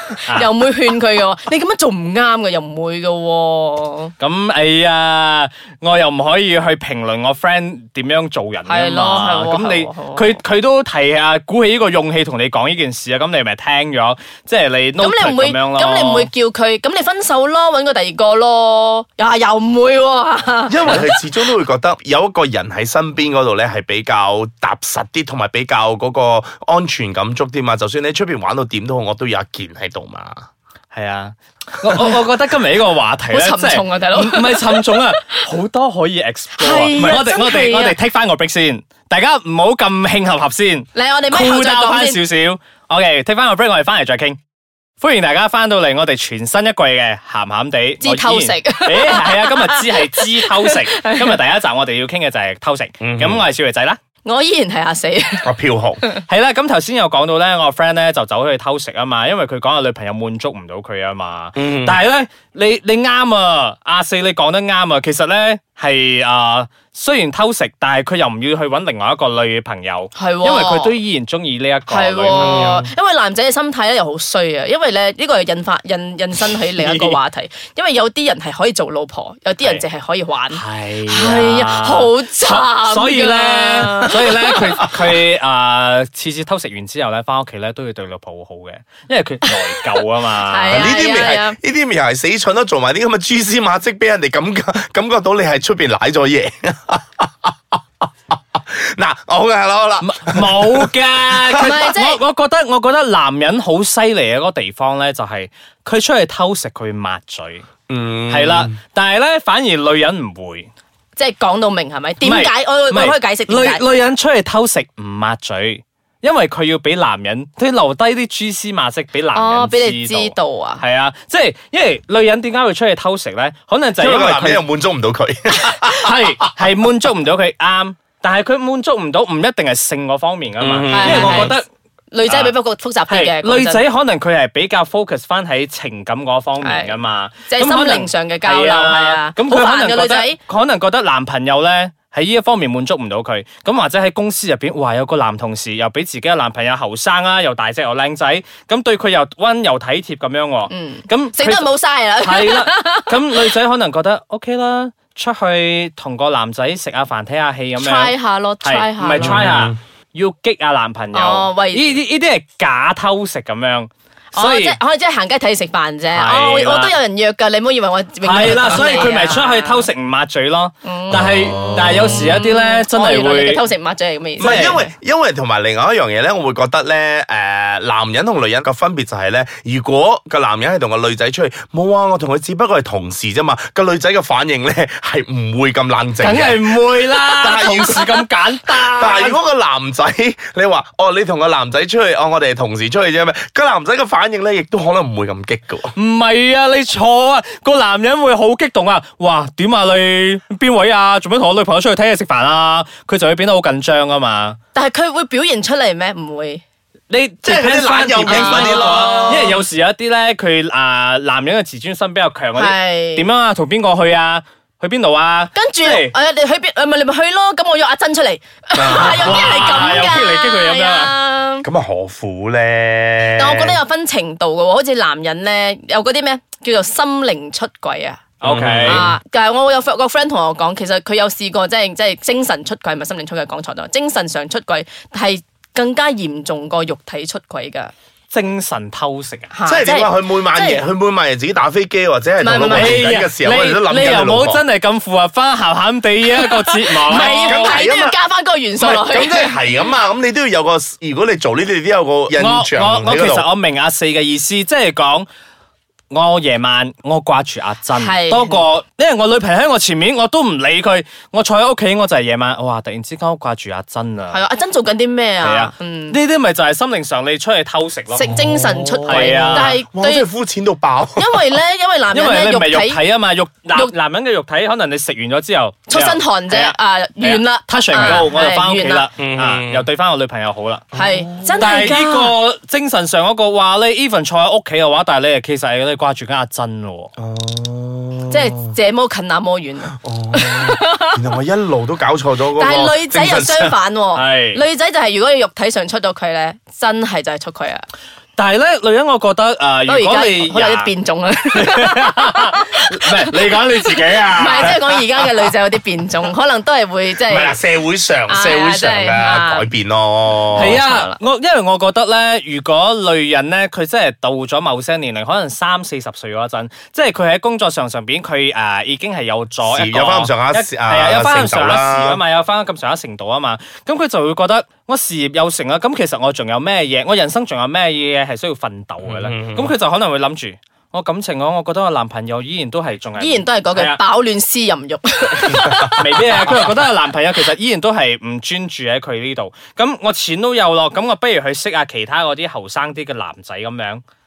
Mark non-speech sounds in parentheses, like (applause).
嚇。啊又唔會勸佢嘅喎，你咁樣做唔啱嘅，又唔會嘅喎。咁哎呀，我又唔可以去評論我 friend 點樣做人啊係嘛。咯係喎咁你係喎佢佢都提啊，鼓起呢個勇氣同你講呢件事啊，咁你咪聽咗，即係你 n o 咁你唔會，咁樣咯。咁你唔會叫佢，咁你分手咯，揾個第二 (laughs) 個咯。啊，又唔會喎。因為佢始終都會覺得有一個人喺身邊嗰度咧係比較踏實啲，同埋比較嗰個安全感足啲嘛。就算你出邊玩到點都好，我都有一件喺度嘛。係啊，我我我覺得今日呢個話題咧，好沉重啊大佬即係唔唔係沉重啊，好多可以 explore 啊。係啊唔係我哋真係啊我哋我哋 take 翻個 break 先，大家唔好咁慶合合先。嚟，我哋咪後 cool 再 down 講翻先。少少。OK，take 翻個 break，我哋翻嚟再傾。歡迎大家翻到嚟我哋全新一季嘅鹹鹹地知偷食誒 (laughs) 係啊，今日知係知偷食。今日第一集我哋要傾嘅就係偷食。咁我係小肥仔啦。我依然係 (laughs) 阿死，我票紅，係啦，咁頭先有講到咧，我 friend 咧就走去偷食啊嘛，因為佢講個女朋友滿足唔到佢啊嘛。但係咧，你你啱啊，阿四你講得啱啊。其實咧係啊，雖然偷食，但係佢又唔要去揾另外一個女朋友，係喎因為佢都依然中意呢一個係女朋友。喎，因為男仔嘅心態咧又好衰啊，因為咧呢個係引發引引申起另一 (laughs) 個話題，因為有啲人係可以做老婆，有啲人係淨係可以玩。係係啊，好慘。所以咧，，所以咧，佢佢啊，次次偷食完之後咧，翻屋企咧都要對老婆好好嘅，因為佢內疚啊嘛。係啊呢啲咪係係啊呢啲咪又係死蠢咯，做埋啲咁嘅蛛絲馬跡俾人哋感覺感覺到你係出邊舐咗嘢。嗱，好嘅，係啦，好啦，冇噶，唔係即係佢我我覺得我覺得男人好犀利嘅嗰個地方咧，就係佢出去偷食佢抹嘴，嗯，係啦，但係咧反而女人唔會。即係講到明係咪？點唔係解我我唔係可以解釋點解？女女人出去偷食唔抹嘴，因為佢要俾男人，佢留低啲蛛絲馬跡俾男人哦，俾你知道啊！係啊，即係因為女人點解會出去偷食咧？可能就係因為因個男人為又佢滿足唔到佢。係係滿足唔到佢啱，但係佢滿足唔到，唔一定係性嗰方面噶嘛。嗯因為我覺得女仔比不過複雜啲嘅，係女講真仔可能佢係比較 focus 翻喺情感嗰方面噶嘛，係即係咁可能心靈上嘅交流係啊咁佢可好煩能嘅覺得女仔可能覺得男朋友咧喺呢一方面滿足唔到佢，咁或者喺公司入邊，哇有個男同事又比自己嘅男朋友後生啦，又大隻又靚仔，咁對佢又温柔體貼咁樣喎，咁嗯死得佢冇嘥啦。係啦，咁女仔可能覺得 OK 啦，出去同個男仔食下飯睇下戲咁 try 樣，下咯係，try 下唔咯。係 try 下嗯，要激下男朋友，哦呢喂啲呢啲係假偷食咁樣，哦，所即以係。可能即係行街睇食飯啫。啦哦，我都有人約㗎，你唔好以為我永遠係啦，都等所以你啊嗯佢咪出去偷食唔抹嘴咯。但係但係有時有啲咧真哦係原來你會嘅偷食抹嘴係咁嘅意唔思。係因為因為同埋另外一樣嘢咧，我會覺得咧，誒、男人同女人個分別就係咧，如果個男人係同個女仔出去，冇啊，我同佢只不過係同事啫嘛，個女仔嘅反應咧係唔會咁冷靜梗嘅係。唔會但啦，係同事咁簡單。但係如果個男仔 (laughs) 你話哦，你同個男仔出去，哦，我哋係同事出去啫咩？個男仔嘅反應咧，亦都可能唔會咁激噶喎。唔係啊，你錯啊！個男人會好激動啊！哇，點啊你邊位啊？做咩同我女朋友出去睇嘢食飯啊？佢就會變得好緊張啊嘛。但係佢會表現出嚟咩？唔會。你即係係嗰啲懶又懶勁嗰啲咯因為有時有一啲咧，佢啊男人嘅自尊心比較強嗰啲，係點樣啊？同邊個去啊？去邊度啊？跟住即係誒，你去邊？哎誒咪你咪去咯。咁我約阿珍出嚟。啊 (laughs) 有啲 (laughs) 係哇咁有㗎。啲嚟激佢咁樣啊係啊咁啊，何苦咧？但我覺得有分程度嘅喎，好似男人咧有嗰啲咩叫做心靈出軌啊。 O K，嗯啊！但係我有個 friend 同我講，其實佢有試過，即係即係精神出軌，唔係心靈出軌，講錯咗。精神上出軌係更加嚴重過肉體出軌㗎。精神偷食啊！嚇即係點啊？佢每晚即夜，係佢每晚夜自己打飛機，或者係同老婆唔係唔係傾哎偈呀嘅時候，你我哋都諗你緊又佢老冇婆真。係咁符合翻鹹鹹地嘅一個節目。唔係咁咁係係啊都嘛要加翻嗰個元素落去。咁即係係咁啊！咁你都要有個，如果你做呢啲，你都有個印我象我我喺其啊嗰實度。我明阿四嘅意思，即係講我夜晚我掛住阿珍係多過，因為我女朋友喺我前面，我都唔理佢。我坐喺屋企，我就係夜晚，哇！突然之間我掛住阿珍 (laughs) 係啊，啊，阿珍做緊啲咩係啊啊？，嗯呢，啲咪就係心靈上你出去偷食咯，食精神出軌係啊，但係哇！真對係，膚淺到爆。 (laughs) 因為咧，因為男因人為咧你肉唔係體肉體啊嘛，肉男肉男人嘅肉體，可能你食完咗之後出身汗啫係，啊啊完啦，touch 啊 and go，我就係翻屋企完啦，嗯啊，又對翻我女朋友好啦。係真但係係呢㗎。個精神上嗰個話咧，even 坐喺屋企嘅話，但係你係其實係你掛住緊阿珍咯。哦即係這麼近那麼遠，原來我一路都搞錯咗嗰個但係女仔又精神相反喎。 (laughs) 係女仔就係如果你肉體上出咗佢咧，真係就係出軌啊！但係咧，女人我覺得誒、呃不過如果而你家可能有廿啲變種啊 (laughs) 啦，唔唔係你講你自己啊，係即係講而家嘅女仔有啲 (laughs) 變種，可能都係會即唔係啦，係社會上啊社會上嘅真係啊改變咯。 (laughs) 係冇錯啊啦，我因為我覺得咧，如果女人咧，佢真係到咗某些年齡，可能三四十歲嗰陣，即係佢喺工作上上邊，佢誒已經係有咗一個有返咁上下一事係啊啊，有翻咁上程下度啦事啊嘛，有翻咁上下程度啊嘛，咁佢就會覺得我事業有成啊，咁其實我仲有咩嘢，我人生仲有咩嘢係需要奮鬥嘅咧？嗯嗯嗯咁佢就可能會諗住。我感情我，我覺得我男朋友依然都係仲係，依然都係嗰句係啊飽暖思淫欲，未必啊！佢又覺得男朋友其實依然都係唔專注喺佢呢度。咁我錢都有咯，咁我不如去識下其他嗰啲後生啲嘅男仔咁樣。